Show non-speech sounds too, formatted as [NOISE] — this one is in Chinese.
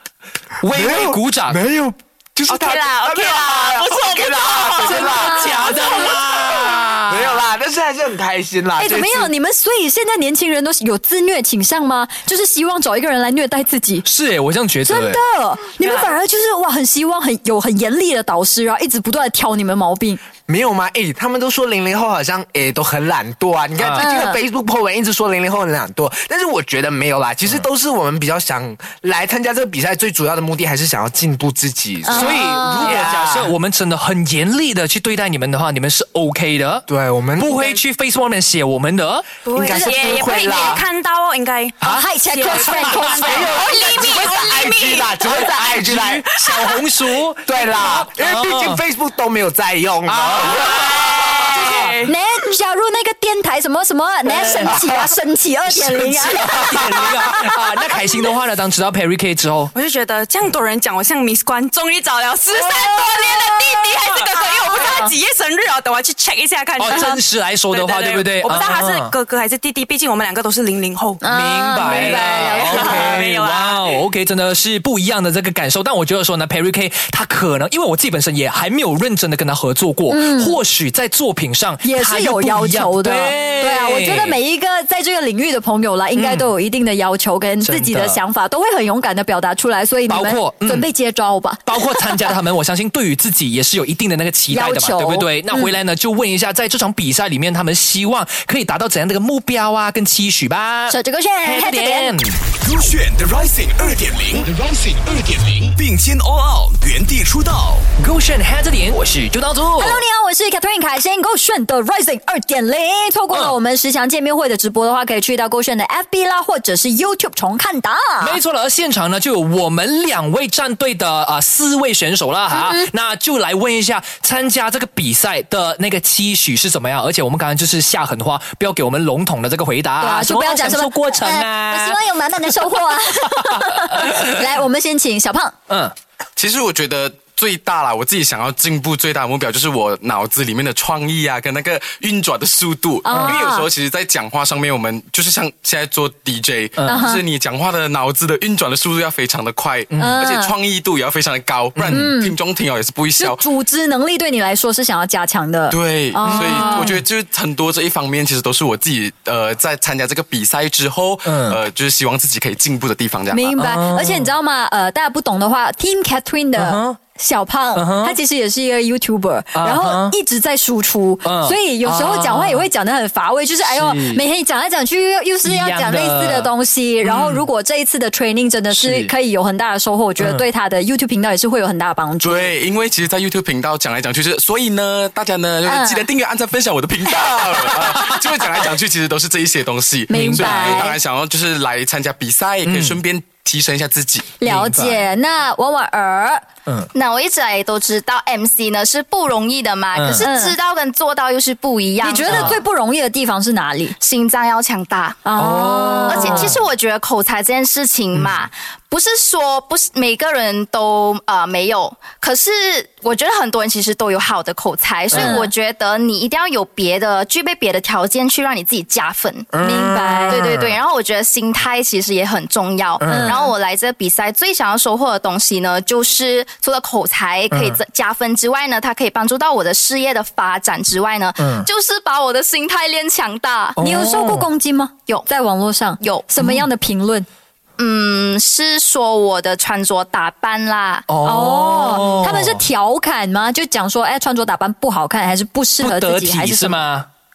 微微鼓掌，没有，就是他 OK 啦他没有 OK 啦啊不错 OK 啦，真真的假的啦？没有啦，但是还是很开心啦。哎，怎么这次样？你们所以现在年轻人都有自虐倾向吗？就是希望找一个人来虐待自己。是诶，我这样觉得真诶。的，你们反而就是哇，很希望很有很严厉的导师，然后一直不断的挑你们毛病。没有吗？诶，他们都说零零后好像诶都很懒惰啊。你看最近的嗯 Facebook po 文一直说零零后很懒惰，但是我觉得没有啦。其实都是我们比较想来参加这个比赛，最主要的目的还是想要进步自己。所所以，以如果假设我们真的很严厉的去对待你们的话，你们是 OK 的。对我们不会去 Facebook 上面写我们的。应该是也也不不会会也啦会。看到哦，应该。啊，嗨，check close friend close 没 friend。有，应该只会在 IG 啦，只会在 IG 来。小红书， [LAUGHS] 对啦，因为毕竟 Facebook 都没有在用啊。来加入那个电台什么什么，来升起啊，升起二点零啊。点 [LAUGHS] 零啊啊！那凯欣的话呢？当知道 Perry K 之后，我就觉得这样多人讲我像 Miss 关，终于找了十三多年的弟弟还是哥哥，因为我不知道他几月生日哦，等我去 check 一下看。哦，真实来说的话，对不对？我不知道他嗯是哥哥还是弟弟，毕竟我们两个都是零零后。明白明了白了 [LAUGHS] ，OK，没有哇啊哦，OK，真的是不一样的这个感受。但我觉得说呢，Perry K 他可能因为我自己本身也还没有认真的跟他合作过，或许在作品上嗯也他是又有不要一样求的，对对啊，我觉得每 [LAUGHS] 一个在这个领域的朋友啦，应该都有一定的要求跟自己的真的想法，都会很勇敢的表达出来，所以你包们括嗯准备接招吧。 [LAUGHS] 包括参加他们，我相信对于自己也是有一定的那个期待的嘛，要求嗯对不对？那回来呢，就问一下，在这场比赛里面，他们希望可以达到怎样的一个目标啊，跟期许吧。手指勾选黑黑着点。入选 The Rising 二点零，The Rising 二点零，并肩 All Out，原地出道。勾选黑着点，我是周当组。 Hello，你好，我是 Catherine 凯欣，Go 炫的 Rising 二点零。错过了嗯我们十强见面会的直播的话，可以去到 Go 炫的 FB 啦，或者是 YouTube 重看的。没错了，而现场呢就有我们两位战队的啊、呃四位选手啦哈，嗯那就来问一下参加这个比赛的那个期许是怎么样？而且我们刚刚就是下狠话，不要给我们笼统的这个回答对啊，就不要讲什享受么过程呃我希啊。望有满满的收获 [LAUGHS] 啊！来，我们先请小胖。嗯，其实我觉得。最大啦，我自己想要进步最大的目标就是我脑子里面的创意啊，跟那个运转的速度。哦因为有时候其实，在讲话上面，我们就是像现在做 DJ，、就是你讲话的脑子的运转的速度要非常的快，而且创意度也要非常的高，不然听众听哦也是不会就笑。组织能力对你来说是想要加强的。对，所以我觉得就是很多这一方面，其实都是我自己呃在参加这个比赛之后，嗯呃就是希望自己可以进步的地方这样吧。明白。而且你知道吗？呃，大家不懂的话，Team Catherine 哦嗯哼啊的小胖他其实也是一个 YouTuber，然后一直在输出嗯所以有时候讲话也会讲得很乏味，就是哎呦，每天讲来讲去又又是要一样讲的嗯类似的东西。然后如果这一次的 training 真的是是可以有很大的收获，我觉得对他的 YouTube 频道也是会有很大的帮助。对，因为其实，在 YouTube 频道讲来讲去，就是所以呢，大家嗯呢就是记得订阅、按赞、分享我的频道。 [LAUGHS] 啊就是讲来讲去，其实都是这一些东西。明白所以当然想要就是来参加比赛，可以顺便提升一下自己。嗯了解。那婉婉儿，那我一直来都知道 MC 呢是不容易的嘛，可是知道跟做到又是不一样的。你觉得最不容易的地方是哪里？心脏要强大？哦而且其实我觉得口才这件事情嘛，不是说不是每个人都呃没有，可是我觉得很多人其实都有好的口才，所以我觉得你一定要有别的具备别的条件去让你自己加分。明白，对对对，然后我觉得心态其实也很重要。然后我来这比赛最想要收获的东西呢，就是除了口才可以增加分之外呢，它可以帮助到我的事业的发展之外呢，就是把我的心态练强大。哦你有受过攻击吗？有在网络上有什么样的评论？嗯，是说我的穿着打扮啦。哦哦，他们是调侃吗？就讲说，哎，穿着打扮不好看，还是不适不合得自己，还体是是什么？吗？